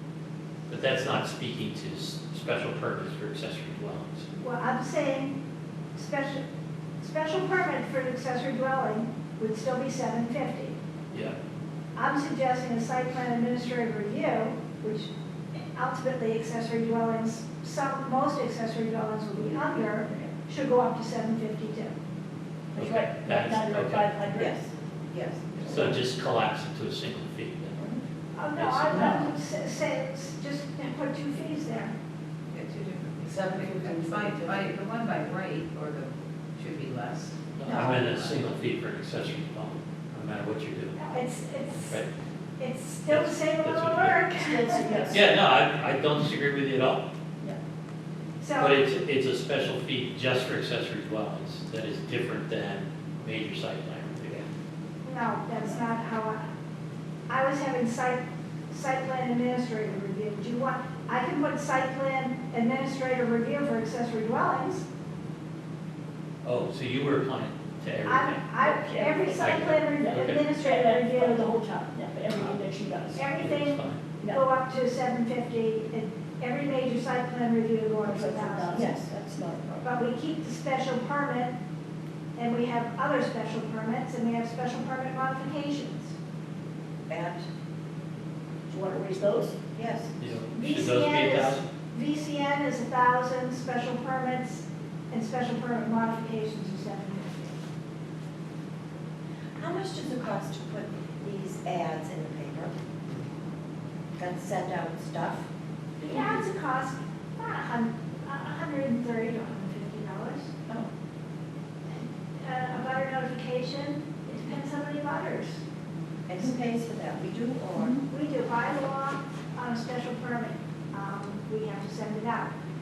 But that's not speaking to s- special purpose for accessory dwellings. Well, I'm saying, special, special permit for an accessory dwelling would still be seven fifty. Yeah, I'm suggesting a site plan administrative review, which ultimately accessory dwellings, some, most accessory dwellings will be under, should go up to seven fifty-two. That's Okay, right, that right is- under okay. five hundred. Yes, yes. so just collapse it to a single fee then. Oh, no, I I would say, say it's just put two fees there. They're two different. Seven fifty. By, by, the one by right, or the, should be less. I meant a single fee for an accessory dwelling, no matter what you do. No, It's, it's, Right? it's still the same That's- that's amount of what work. Still suggests. Yeah, no, I, I don't disagree with you at all, but So, it's, it's a special fee just for accessory dwellings that is different than major site plan review. no, that's not how I, I was having site, site plan administrative review. Do you want, I can put site plan administrative review for accessory dwellings. Oh, so you were applying to I, everything? I, every site plan re- Yeah. Okay. administrative Yeah, yeah, the review, whole top, yeah, for everything that she does. It's everything fine. Yeah. go up to seven fifty, and every major site plan review go up to a thousand. Yes, that's not a problem. But we keep the special permit, and we have other special permits, and we have special permit modifications. That, Do you want to raise those? yes. You know, Should those be a VCN is- thousand? VCN is a thousand, special permits and special permit modifications are seven fifty. How much does it cost to put these ads in the paper? And send out stuff? Yeah, it's a cost, about a hun, a hundred and thirty to hundred and fifty dollars. Oh. Uh, a butter notification, it depends how many butters. And who pays for that? We do or? We do by law on a special permit, um, we have to send it out.